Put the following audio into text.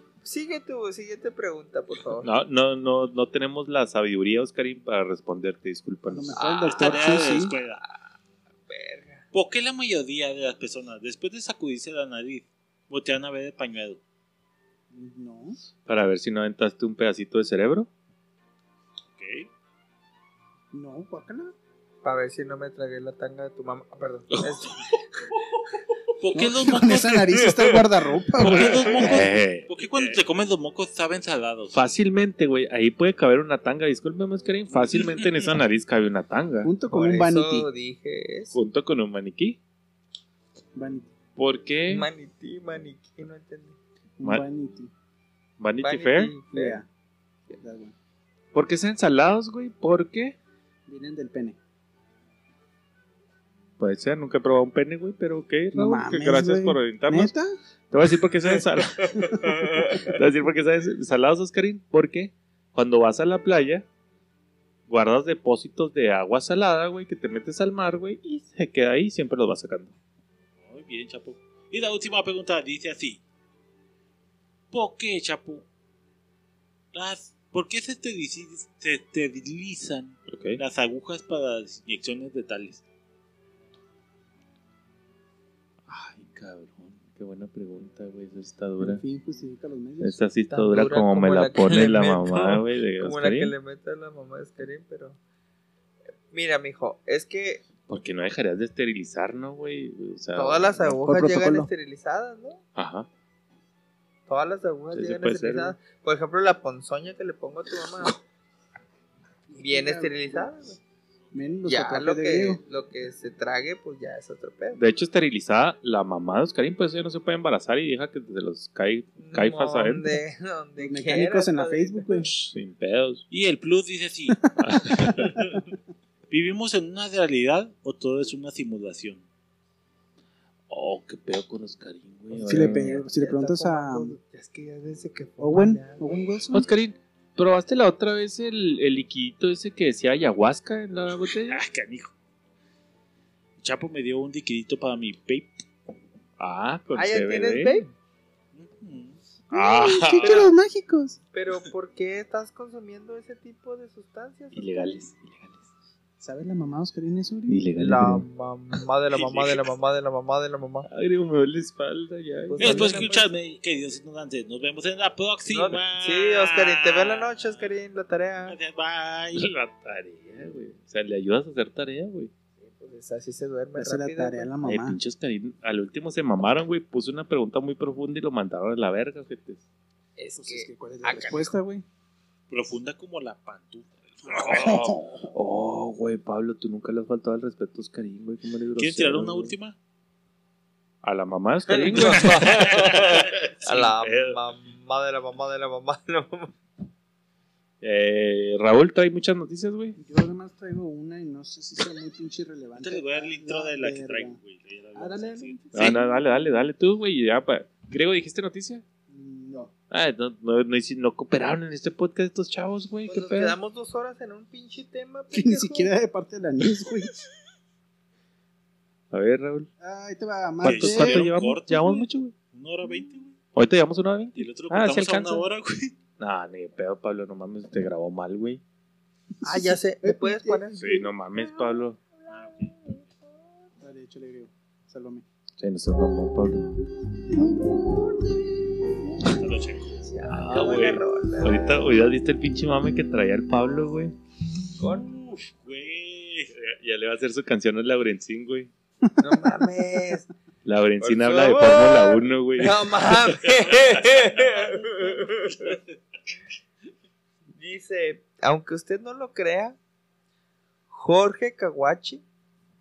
Sigue tu siguiente pregunta, por favor. No, no, no, no tenemos la sabiduría, Oscarín, para responderte, discúlpanos. A lo mejor el Ah, doctor tarea Chu, de sí. escuela. ¿Por qué la mayoría de las personas, después de sacudirse la nariz, voltean a ver el pañuelo? No. Para ver si no aventaste un pedacito de cerebro. Ok. No, guácala. Para ver si no me tragué la tanga de tu mamá. Ah, perdón. Es- ¿Por qué los No, con mocos, esa nariz está el guardarropa, por güey. qué los mocos- Eh, por qué cuando te comes los mocos saben salados? Fácilmente, güey, ahí puede caber una tanga, discúlpeme, Oscarín. Fácilmente en esa nariz cabe una tanga. Junto con por un eso vanity. dije eso. Junto con un maniquí. Vanity. ¿Por qué? Manití, maniquí, no entendí. Un Ma- vanity. Vanity, Vanity Fair. Vea. Verdad, güey. ¿Por qué están salados, güey? ¿Por qué? Vienen del pene. Puede ser, nunca he probado un pene, güey, pero ok, No Raúl, que mames, gracias güey. por orientarnos. ¿Neta? Te voy a decir por qué saben salados. Te voy a decir por qué saben salados, Oscarín. Porque cuando vas a la playa, guardas depósitos de agua salada, güey, que te metes al mar, güey, y se queda ahí y siempre los vas sacando. Muy bien, Chapo. Y la última pregunta dice así. ¿Por qué, Chapo? Las, ¿Por qué se esteriliz- se esterilizan Ok. las agujas para las inyecciones letales? Ay, cabrón. Qué buena pregunta, güey. Esa está dura. En fin, justifica los medios. Esa sí está Tan dura dura como me como la la que pone le la meto. mamá, güey, de Como la que Oscarín. le mete a la mamá de Oscarín, pero. Mira, mijo, es que Porque no dejarías de esterilizar, ¿no, güey? O sea, todas las agujas Por llegan protocolo. esterilizadas, ¿no? Ajá. Todas las agujas Ese llegan puede ser, esterilizadas. Por ejemplo, la ponzoña que le pongo a tu mamá. bien esterilizada. güey. Ven los Ya tatuajes lo de que, Diego. lo que se trague, pues ya es otro pedo. De hecho, esterilizada, la mamá de Oscarín, pues ella no se puede embarazar y deja que te los cai caifas adentro. Donde, donde Los mecánicos quieras, en la padrino. Facebook, güey. Sin pedos. Y el plus dice así. ¿Vivimos en una realidad o todo es una simulación? Oh, qué pedo con Oscarín, güey. Si Ahora- le, pe- si le Ya preguntas está a fumando. Es que ya desde que fuma Ah, Owen, ya, güey. Owen Wilson, Oscarín, ¿probaste la otra vez el, el liquidito ese que decía ayahuasca en la botella? Ah, canijo. Chapo me dio un liquidito para mi vape. Ah, con Ah, ya CBD. tienes vape. Ah, Chiquitos mágicos. Pero ¿por qué estás consumiendo ese tipo de sustancias? ilegales. ¿Sabe la mamá Oscarín eso? Uri? Ilegales. La mamá de la mamá de la mamá de la mamá de la mamá. Ay, digo, me duele la espalda ya. Pues, Gracias por ándale, escucharme. Que Dios ignorante. Nos vemos en la próxima. Sí, Oscarín, te veo en la noche, Oscarín, la tarea. Gracias, Bye. La tarea, güey. O sea, le ayudas a hacer tarea, güey. Pues así se duerme Esa es la rápido. tarea de la Eh, mamá. pinches cari- al último se mamaron, güey. Puso una pregunta muy profunda y lo mandaron a la verga, gente. Es Pues es que que, ¿cuál es la Ah, respuesta, güey? Profunda como la pantufla. Oh, güey, Pablo, tú nunca le has faltado al respeto a Oscarín, güey. ¿Cómo ¿Quieres eres grosero, tirar una güey? última? A la mamá de Oscarín, güey. a la mamá de la mamá de la mamá de la mamá. Eh, Raúl trae muchas noticias, güey. Yo nada más traigo una y no sé si sea muy pinche irrelevante. Ahorita les voy a dar el intro de la que verga. traigo, güey. Ya la Ah, dale, dale. Sí. Ah, no, dale, dale, dale tú, güey. y ya pa- Griego, ¿dijiste noticia? No. Ah, no, no, no, hici- no cooperaron en este podcast estos chavos, güey. Pues ¿Qué nos pedo? quedamos dos horas en un pinche tema. Que ni pendejo. siquiera de parte de la news, güey. A ver, Raúl. Ah, Ahí te va, ¿Cuánto, martes. Sí, cuánto pero llevamos? corto, llevamos güey. mucho, güey. Una hora veinte, güey. Ahorita llevamos una hora. Y el otro lo Ah, sí cortamos a alcanza. una hora, güey. Nah, ni de pedo, Pablo. No mames, te grabó mal, güey. Ah, ya sé. ¿Me puedes poner? Sí, no mames, Pablo. Dale, échale, griego. Sálvame. Sí, no seas mamón, Pablo. Hasta lo checo. Ah, güey. Ahorita, ahorita viste el pinche mame que traía el Pablo, güey. Uf, güey. Ya le va a hacer su canción a Laurencín, güey. No mames. Laurencín Por habla de favor. Fórmula 1, güey. No mames. Dice, aunque usted no lo crea, Jorge Caguachi,